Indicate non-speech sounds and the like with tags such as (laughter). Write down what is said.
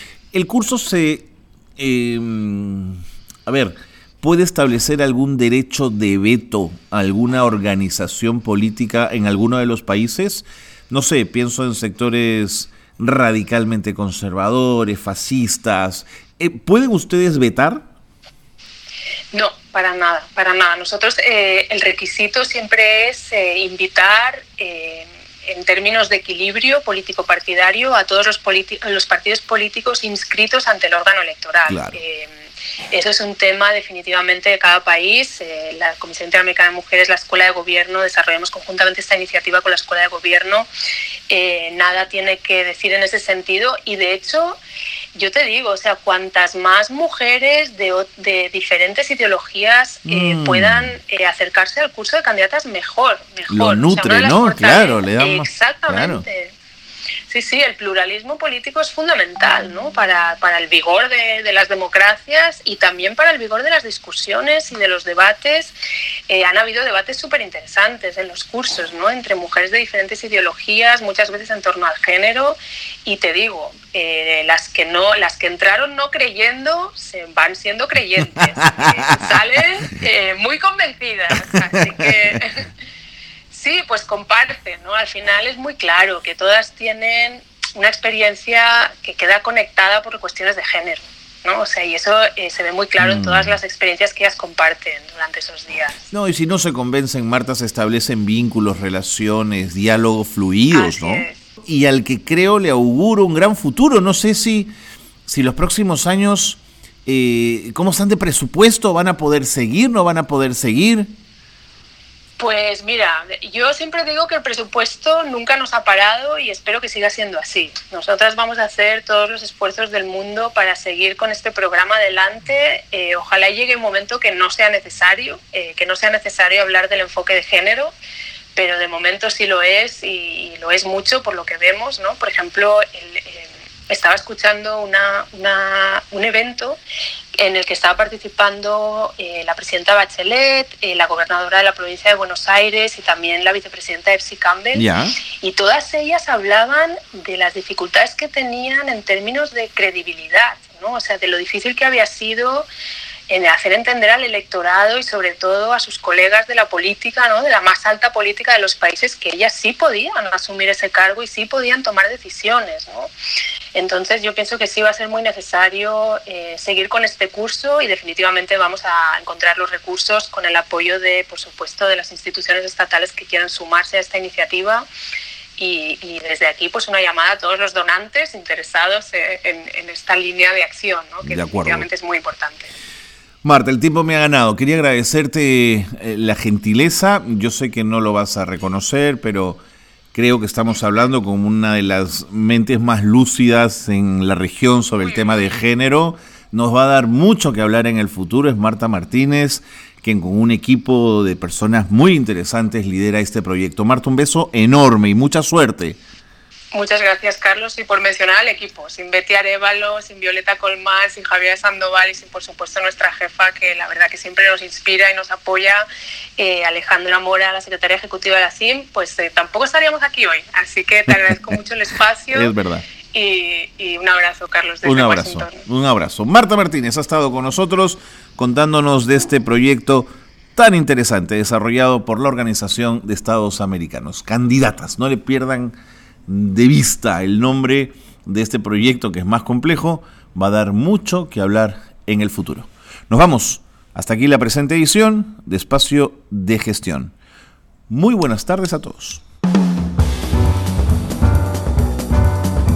El curso se... Eh, a ver, puede establecer algún derecho de veto a alguna organización política en alguno de los países? No sé, pienso en sectores radicalmente conservadores, fascistas. Eh, ¿Pueden ustedes vetar? No, para nada, para nada. Nosotros eh, el requisito siempre es eh, invitar en términos de equilibrio político-partidario a todos los, los, partidos políticos inscritos ante el órgano electoral. Eh, eso es un tema definitivamente de cada país. Eh, la Comisión Interamericana de Mujeres, la Escuela de Gobierno, desarrollamos conjuntamente esta iniciativa con la Escuela de Gobierno. Eh, nada tiene que decir en ese sentido y de hecho yo te digo, o sea, cuantas más mujeres de, diferentes ideologías eh, mm. puedan acercarse al curso de candidatas, mejor. mejor. Lo nutre, ¿no? Claro, le Exactamente. Sí, sí, el pluralismo político es fundamental ¿no? para, para el vigor de, de, las democracias y también para el vigor de las discusiones y de los debates. Eh, han habido debates súper interesantes en los cursos ¿no? entre mujeres de diferentes ideologías, muchas veces en torno al género. Y te digo, eh, las, que no, las que entraron no creyendo se van siendo creyentes. (laughs) salen muy convencidas. Así que. (laughs) Sí, pues comparte, ¿no? Al final es muy claro que todas tienen una experiencia que queda conectada por cuestiones de género. ¿no? O sea, y eso eh, se ve muy claro en todas mm. las experiencias que ellas comparten durante esos días. No, y si no se convencen, Marta, se establecen vínculos, relaciones, diálogos fluidos, ¿no? Y al que creo le auguro un gran futuro. No sé si, si los próximos años, eh, ¿cómo están de presupuesto? ¿Van a poder seguir? ¿No van a poder seguir? Pues mira, yo siempre digo que el presupuesto nunca nos ha parado y espero que siga siendo así. Nosotras vamos a hacer todos los esfuerzos del mundo para seguir con este programa adelante. Eh, ojalá llegue un momento que no sea necesario, eh, que no sea necesario hablar del enfoque de género, pero de momento sí lo es y, lo es mucho por lo que vemos, ¿no? Por ejemplo, el, estaba escuchando un evento en el que estaba participando eh, la presidenta Bachelet, eh, la gobernadora de la provincia de Buenos Aires y también la vicepresidenta Epsi Campbell. Y todas ellas hablaban de las dificultades que tenían en términos de credibilidad, ¿no? o sea, de lo difícil que había sido en hacer entender al electorado y sobre todo a sus colegas de la política, ¿no? de la más alta política de los países, que ellas sí podían asumir ese cargo y sí podían tomar decisiones. ¿no? Entonces yo pienso que sí va a ser muy necesario eh, seguir con este curso y definitivamente vamos a encontrar los recursos con el apoyo de, por supuesto, de las instituciones estatales que quieran sumarse a esta iniciativa. Y, desde aquí pues una llamada a todos los donantes interesados en, esta línea de acción, ¿no? que definitivamente es muy importante. Marta, el tiempo me ha ganado. Quería agradecerte eh, la gentileza. Yo sé que no lo vas a reconocer, pero creo que estamos hablando con una de las mentes más lúcidas en la región sobre el tema de género. Nos va a dar mucho que hablar en el futuro. Es Marta Martínez, quien con un equipo de personas muy interesantes lidera este proyecto. Marta, un beso enorme y mucha suerte. Muchas gracias, Carlos. Y por mencionar al equipo, sin Betty Arevalo, sin Violeta Colmán, sin Javier Sandoval y sin, por supuesto, nuestra jefa, que la verdad que siempre nos inspira y nos apoya, eh, Alejandra Mora, la secretaria ejecutiva de la CIM, pues eh, tampoco estaríamos aquí hoy. Así que te agradezco mucho el espacio. (laughs) Es verdad. Y, un abrazo, Carlos. Desde un abrazo. Un abrazo. Marta Martínez ha estado con nosotros contándonos de este proyecto tan interesante desarrollado por la Organización de Estados Americanos. Candidatas, no le pierdan de vista el nombre de este proyecto que es más complejo, va a dar mucho que hablar en el futuro. Nos vamos. Hasta aquí la presente edición de Espacio de Gestión. Muy buenas tardes a todos.